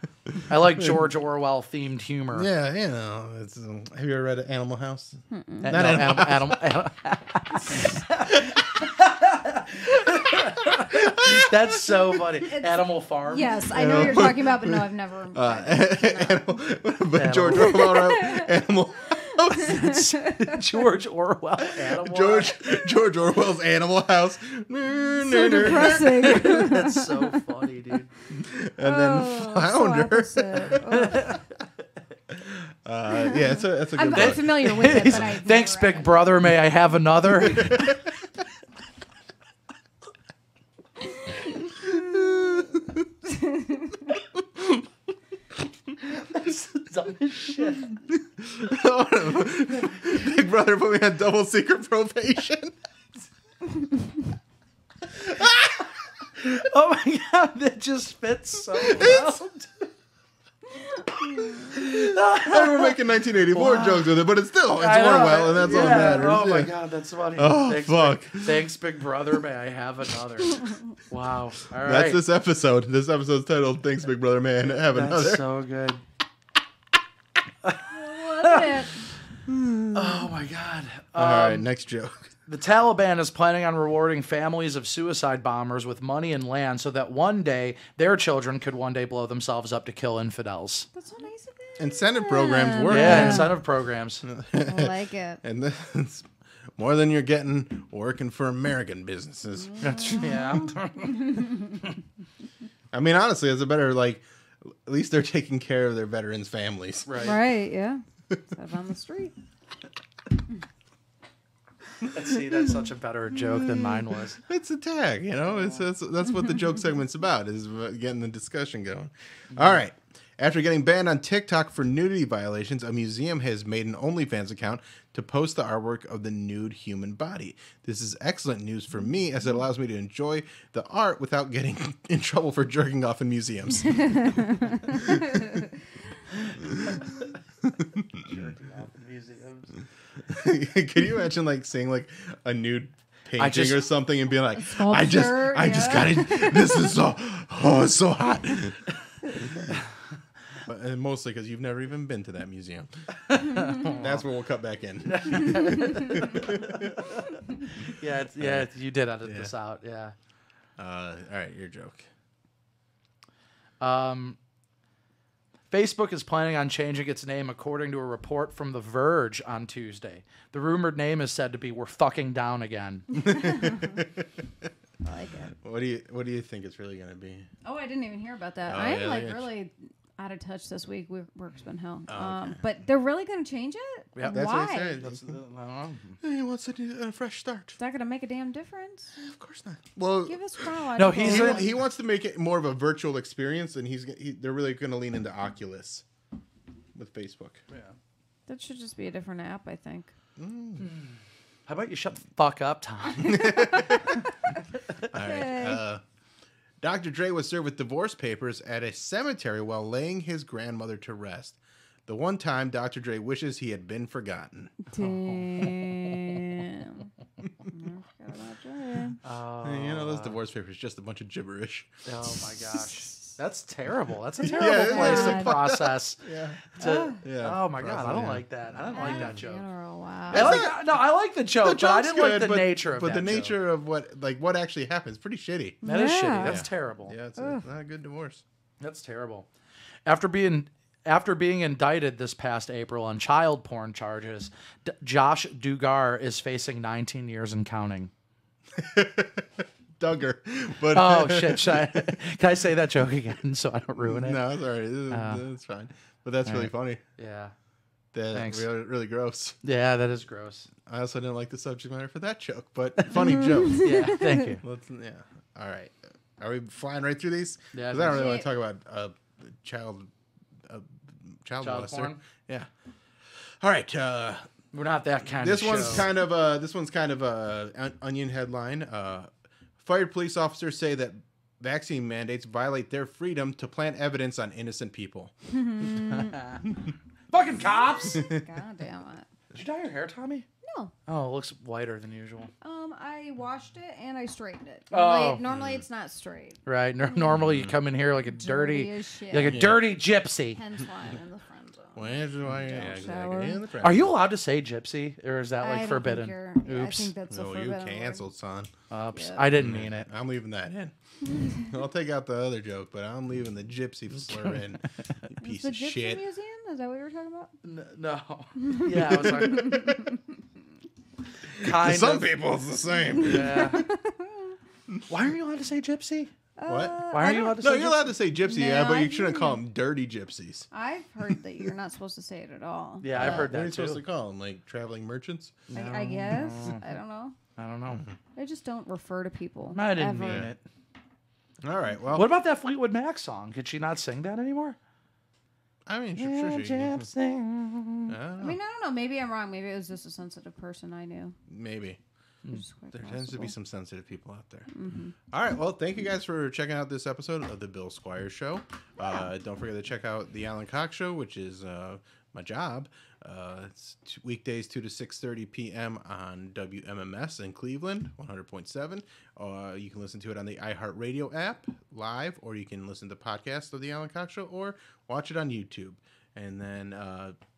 I like George Orwell themed humor. yeah, you know. It's, um, have you ever read Animal House? Uh, no, animal, animal, animal- That's so funny. Animal Farm. Yes, I know what you're talking about, but no, I've never. Animal, but George Orwell wrote Animal George Orwell. Animal. George George Orwell's Animal House. so depressing. That's so funny, dude. And then Oh, Flounder. so Uh, yeah, it's a it's a I'm, good I'm book. familiar with it, but I. Thanks, Big Brother. May I have another? That's the dumbest shit. Big Brother put me on double secret probation. Oh my god, that just fits so well. and we're making 1984 jokes with it, but it's still it's I know, Orwell, and that's all that matters. Oh my yeah. god, that's funny. Oh, thanks, fuck. Big, thanks, Big Brother. May I have another? Wow. All right. That's this episode. This episode's titled "Thanks, Big Brother Man." Have another. That's another. so good. Love it. Oh my god. all right, um, next joke. The Taliban is planning on rewarding families of suicide bombers with money and land so that one day their children could one day blow themselves up to kill infidels. That's so nice of them. Incentive programs work. Yeah, man. incentive programs. I like it. and this more than you're getting working for American businesses. That's, true. yeah. I mean, honestly, it's a better like. At least they're taking care of their veterans' families. Right. Right, yeah. Stuff on the street. Let's see, that's such a better joke than mine was. It's a tag, you know. It's, that's that's what the joke segment's about is getting the discussion going. All right. After getting banned on TikTok for nudity violations, a museum has made an OnlyFans account to post the artwork of the nude human body. This is excellent news for me as it allows me to enjoy the art without getting in trouble for jerking off in museums. Can you imagine like seeing like a nude painting just- or something and being like, I just, Sculpture, I just got it. This is so, oh, it's so hot. But, and mostly because you've never even been to that museum. That's where we'll cut back in. Yeah, it's, yeah, it's- you did edit this out. Yeah. Uh, all right, your joke. Um, Facebook is planning on changing its name according to a report from The Verge on Tuesday. The rumored name is said to be "We're fucking down again." I like it. What do you What do you think it's really gonna be? Oh, I didn't even hear about that. Oh, I am yeah, like yeah. really out of touch this week. We- Work's been hell. Oh, Um, but they're really going to change it. Yep. That's Why? what I said. That's, I. He wants a, new- a fresh start. Is that going to make a damn difference? Of course not. Well, Give us chronological. No, he's he, he wants to make it more of a virtual experience, and he's he, they're really going to lean into Oculus with Facebook. Yeah, that should just be a different app. I think. How about you shut the fuck up, Tom? All right. Uh, Dr. Dre was served with divorce papers at a cemetery while laying his grandmother to rest. The one time Dr. Dre wishes he had been forgotten. Damn. Never forgot about Dre. Oh, you know, those divorce papers just a bunch of gibberish. oh my gosh. That's terrible. That's a terrible it place is. to process. Yeah. to- ah. Yeah, oh my god, I don't yeah. like that. I don't like that joke. Funeral, wow. I like, no, I like the joke, but I joke's didn't like good, the but- nature of But that the joke. nature of what like what actually happens pretty shitty. That is Yeah. shitty. That's Yeah. terrible. Yeah, it's, a, not a good divorce. That's terrible. After being after being indicted this past April on child porn charges, D- Josh Duggar is facing 19 years and counting. Duggar. But Oh shit! I, can I say that joke again so I don't ruin it? no, it's all right. It's, it's fine. But that's really funny. Yeah, That Thanks. really really gross. yeah, that is gross. I also didn't like the subject matter for that joke, but funny joke. Yeah, thank you. Let's yeah. All right. Are we flying right through these? Yeah, 'Cause I don't really want to talk about uh, child uh, child, Child molester. porn? Yeah. All right. Uh, We're not that kind of this of one's show. kind of a this one's kind of a onion headline. Uh, fired police officers say that vaccine mandates violate their freedom to plant evidence on innocent people. fucking cops. God damn it. Did you dye your hair, Tommi? No. Oh, it looks whiter than usual. Um, I washed it and I straightened it. Oh. Normally, normally it's not straight. Right. Nor- normally you come in here like a dirty, Dirty as shit. like a dirty gypsy. Hence why I'm in the friend. Where's why? Yeah, shower. In the Are you allowed to say gypsy, or is that I like don't forbidden? Think you're, yeah, I Oops. think that's a Oh, you forbidden word. canceled, son. Oops. Yeah. I didn't mean it. I'm leaving that in. I'll take out the other joke, but I'm leaving the gypsy slur in. You Is piece the of Gypsy shit. Museum? Is that what you were talking about? N- no. Yeah, I was like, kind Some of. people, it's the same. Yeah. Why are you allowed to say gypsy? What? Uh, Why are you allowed to say? No, say you're gypsy? allowed to say gypsy, yeah, but I you shouldn't call them dirty gypsies. I've heard that you're not supposed to say it at all. Yeah, I've uh, heard What are you that supposed to call them? Like traveling merchants? I, I guess. I don't know. I don't know. I just don't refer to people. I didn't ever. mean it. All right. Well, What about that Fleetwood Mac song? Could she not sing that anymore? I mean, sure, sure, sure. I Gypsy. don't. I mean, I don't know. Maybe I'm wrong. Maybe it was just a sensitive person I knew. Maybe. Which is quite There tends to be some sensitive people out there. All right. Well, thank you guys for checking out this episode of the Bill Squire Show. Uh, don't forget to check out the Alan Cox Show, which is uh, my job. Uh, it's t- weekdays two to six thirty p.m. on WMMS in Cleveland, one hundred point seven. Uh, you can listen to it on the iHeartRadio app live, or you can listen to podcasts of the Alan Cox Show, or watch it on YouTube. And then uh,